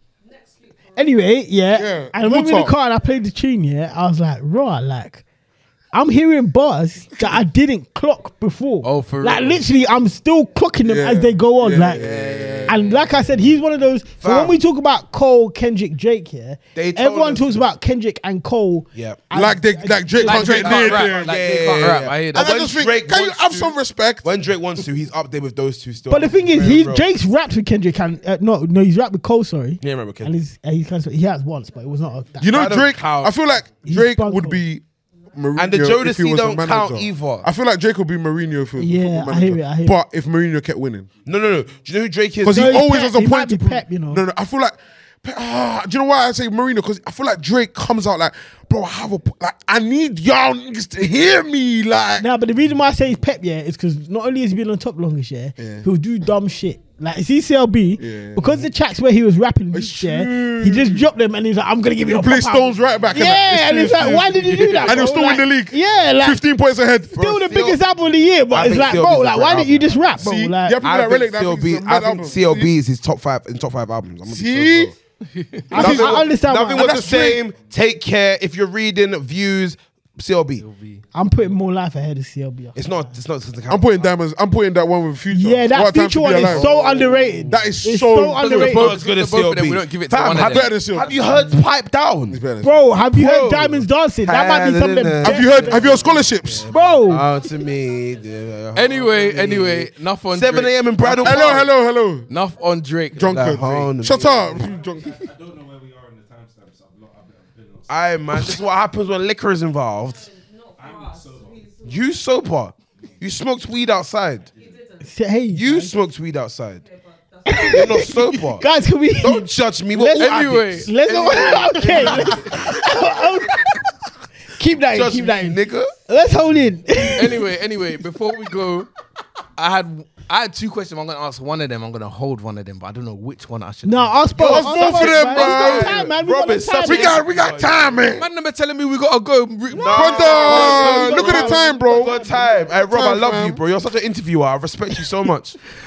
Anyway, yeah. Yeah, And when we were in the Water. car and I played the tune, yeah, I was like, raw, like. I'm hearing bars that I didn't clock before. Oh, for like real? literally, I'm still clocking them Yeah. as they go on. Yeah, like, and like I said, he's one of those. So Fam. when we talk about Cole, Kendrick, Drake here, They told everyone us- talks about Kendrick and Cole. Yeah. as- like they, like Drake Like can't Drake get near can't there. rap. And Like Yeah, Drake yeah, can't yeah, rap. yeah. I hear I when that. just think, Drake can you wants have to- some respect? When Drake wants to, he's up there with those two still. But the thing is, Very he's real. Drake's rapped with Kendrick and uh, no, no, he's rapped with Cole. Sorry, Yeah, I remember and Kendrick. he's and he's cancelled. He has once, but it was not. A, that You know I don't Drake. count. I feel like He's Drake bug would hole. be. Mourinho And the if he Jodeci was a don't manager. count either. I feel like Drake would be Mourinho if he was a Yeah, football I hear manager. it, I hear it. But if Mourinho kept winning, No, no, no. Do you know who Drake is? because No, he he's always Pep. has a He might point be to prove. Pep, you know. No, no. I feel like. Pep- Ah, do you know why I say Mourinho? Because I feel like Drake comes out like, bro, I have a po- like, I need y'all niggas to hear me, like. Now, but the reason why I say he's Pep, yeah, is because not only has he been on top longest, yeah, he'll do dumb shit. Like it's E ECLB Yeah. because the tracks where he was rapping, this, yeah, he just dropped them and he's like, "I'm gonna give you a Play pop out." Stones right back. Yeah, and it's like, why did he do that? And bro? he'll still like, win the league. Yeah, like fifteen points ahead. still Still- the biggest album of the year, but I it's think like, CLB bro, is a like great why didn't you just rap, bro? See, Like, yeah, I Like, think Relic, that thing's CLB, a I mad think album. CLB is his top five in top five albums. I'm gonna be so See? real. I, think- I understand. why. Nothing was the that's Drake. same. Take care. If you're reading views, CLB. I'm putting more life ahead of CLB. It's not. It's not. It's I'm putting diamonds. I'm putting that one with Future. Yeah, that What a Time to future Be one Alive. is so underrated. That is It's so- so Because We're underrated. both as good as Both of them, CLB. we don't give it to one of have, them. Better than Seal. have you heard Pipe Down? It's better than Bro, have you Bro. heard Diamonds Dancing? That might be something. Have Uh, Seal. Have you heard? Have you heard scholarships? Bro, Out to me. dear. Anyway, anyway, enough on 7 Drake. a.m. in Bradle. Hello, hello, hello. Enough on Drake. That horn Drunken. Shut of up. you drunken. I don't know where we are in the timestamps. I've, lo- I've, I've been lost. Aye, man. This is what happens when liquor is involved. Not for us. We- You sober. You smoked weed outside. He didn't. say, hey, You smoked weed outside. But that's You're not sober. guys, can we? Don't judge me. We're all Anyway. addicts. Let's okay. let's- keep that. In, Judge keep me, that. In. nigga. Let's hold in. anyway, anyway, before we go, I had I had two questions. I'm gonna ask one of them. I'm gonna hold one of them, but I don't know which one I should. no, ask bro. Let's ask go bro, for them, man. We bro. got time, man. We got Robert, time, such- We man. got, we got time, man. Man, number telling me we gotta go. Brother, look at the time, bro. Good time. Hey, Rob, I Time, love fam. you, bro. You're such an interviewer. I respect you so much.